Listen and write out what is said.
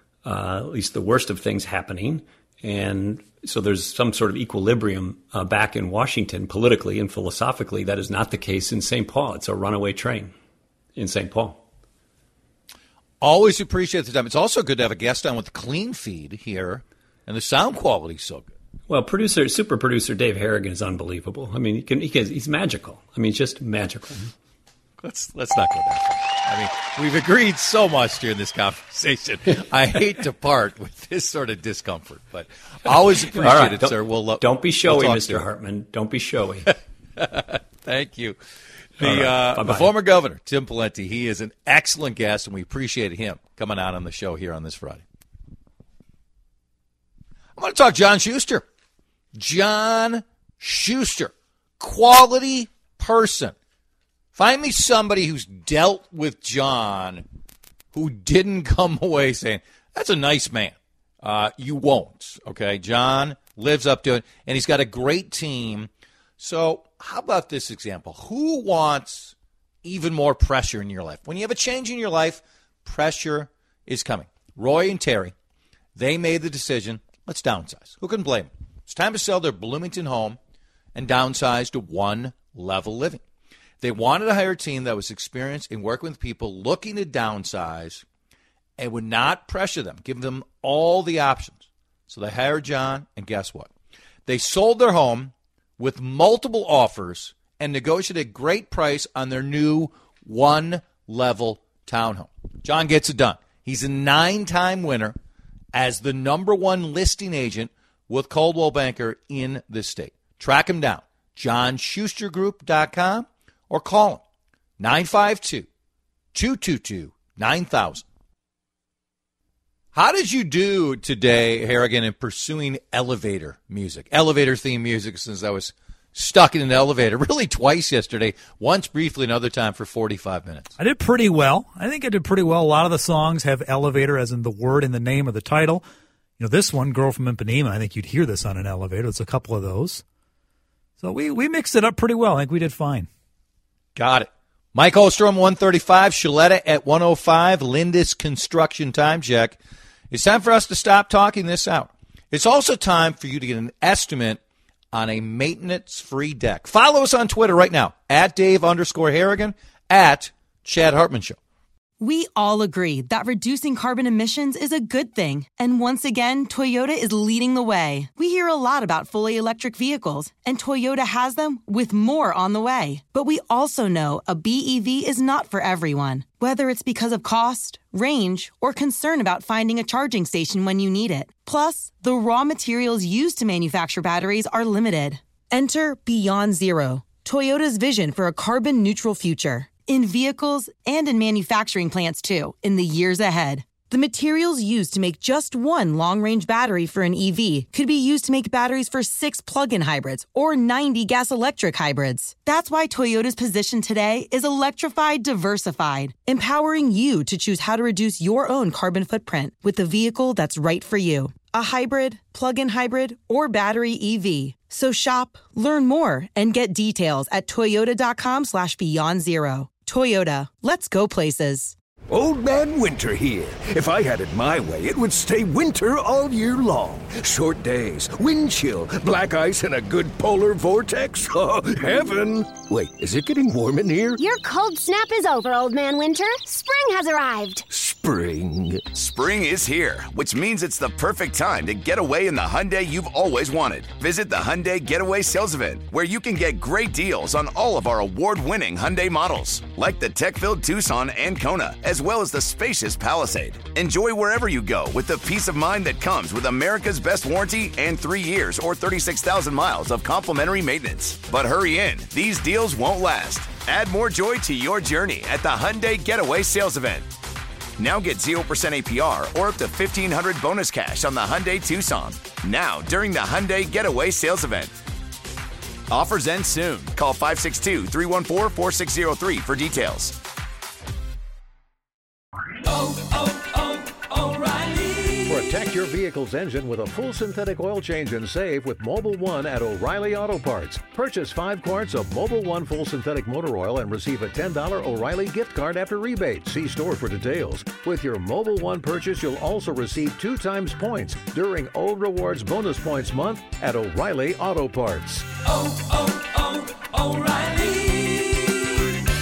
uh, at least the worst of things happening. And so there's some sort of equilibrium uh, back in Washington politically and philosophically. That is not the case in St. Paul. It's a runaway train in St. Paul. Always appreciate the time. It's also good to have a guest on with the clean feed here, and the sound quality is so good. Well, producer, super producer Dave Harrigan is unbelievable. I mean, he can, he can, he's magical. I mean, just magical. Let's let's not go that far. I mean, we've agreed so much during this conversation. I hate to part with this sort of discomfort, but always appreciate right, it, sir. We'll uh, don't be showy, we'll Mr. Hartman. Don't be showy. Thank you. The, right, uh, the former governor, Tim Pawlenty, he is an excellent guest, and we appreciate him coming out on the show here on this Friday. I'm going to talk John Schuster. John Schuster, quality person. Find me somebody who's dealt with John who didn't come away saying, that's a nice man. Uh, you won't. Okay. John lives up to it, and he's got a great team. So, how about this example? Who wants even more pressure in your life? When you have a change in your life, pressure is coming. Roy and Terry, they made the decision let's downsize. Who can blame them? It's time to sell their Bloomington home and downsize to one level living. They wanted to hire a team that was experienced in working with people looking to downsize and would not pressure them, give them all the options. So they hired John, and guess what? They sold their home with multiple offers and negotiated a great price on their new one level townhome. John gets it done. He's a nine time winner as the number one listing agent with Coldwell Banker in the state. Track him down. JohnSchusterGroup.com or call him 952 222 9000. How did you do today, Harrigan, in pursuing elevator music, elevator theme music, since I was stuck in an elevator really twice yesterday, once briefly, another time for 45 minutes? I did pretty well. I think I did pretty well. A lot of the songs have elevator as in the word in the name of the title. You know, this one, Girl from Ipanema, I think you'd hear this on an elevator. It's a couple of those. So we, we mixed it up pretty well. I think we did fine. Got it. Mike Ostrom, 135, Shaletta at 105, Lindus Construction Time Check. It's time for us to stop talking this out. It's also time for you to get an estimate on a maintenance free deck. Follow us on Twitter right now at Dave underscore Harrigan, at Chad Hartman Show. We all agree that reducing carbon emissions is a good thing. And once again, Toyota is leading the way. We hear a lot about fully electric vehicles, and Toyota has them with more on the way. But we also know a BEV is not for everyone, whether it's because of cost, range, or concern about finding a charging station when you need it. Plus, the raw materials used to manufacture batteries are limited. Enter Beyond Zero, Toyota's vision for a carbon neutral future in vehicles and in manufacturing plants too, in the years ahead. The materials used to make just one long range battery for an EV could be used to make batteries for six plug in hybrids or 90 gas electric hybrids. That's why Toyota's position today is electrified, diversified, empowering you to choose how to reduce your own carbon footprint with the vehicle that's right for you a hybrid, plug in hybrid, or battery EV. So shop, learn more, and get details at toyota.com slash beyond zero. Toyota, let's go places. Old Man Winter here. If I had it my way, it would stay winter all year long. Short days, wind chill, black ice, and a good polar vortex. Oh, heaven! Wait, is it getting warm in here? Your cold snap is over, Old Man Winter. Spring has arrived. Spring. Spring is here, which means it's the perfect time to get away in the Hyundai you've always wanted. Visit the Hyundai Getaway Sales Event, where you can get great deals on all of our award-winning Hyundai models, like the tech-filled Tucson and Kona, as well as the spacious Palisade. Enjoy wherever you go with the peace of mind that comes with America's best warranty and three years or 36,000 miles of complimentary maintenance. But hurry in, these deals won't last. Add more joy to your journey at the Hyundai Getaway Sales Event. Now get 0% APR or up to 1500 bonus cash on the Hyundai Tucson. Now, during the Hyundai Getaway Sales Event. Offers end soon. Call 562 314 4603 for details. Oh, oh, Protect your vehicle's engine with a full synthetic oil change and save with Mobil One at O'Reilly Auto Parts. Purchase five quarts of Mobil One full synthetic motor oil and receive a $10 O'Reilly gift card after rebate. See store for details. With your Mobil One purchase, you'll also receive two times points during O Rewards Bonus Points Month at O'Reilly Auto Parts. Oh, oh, oh,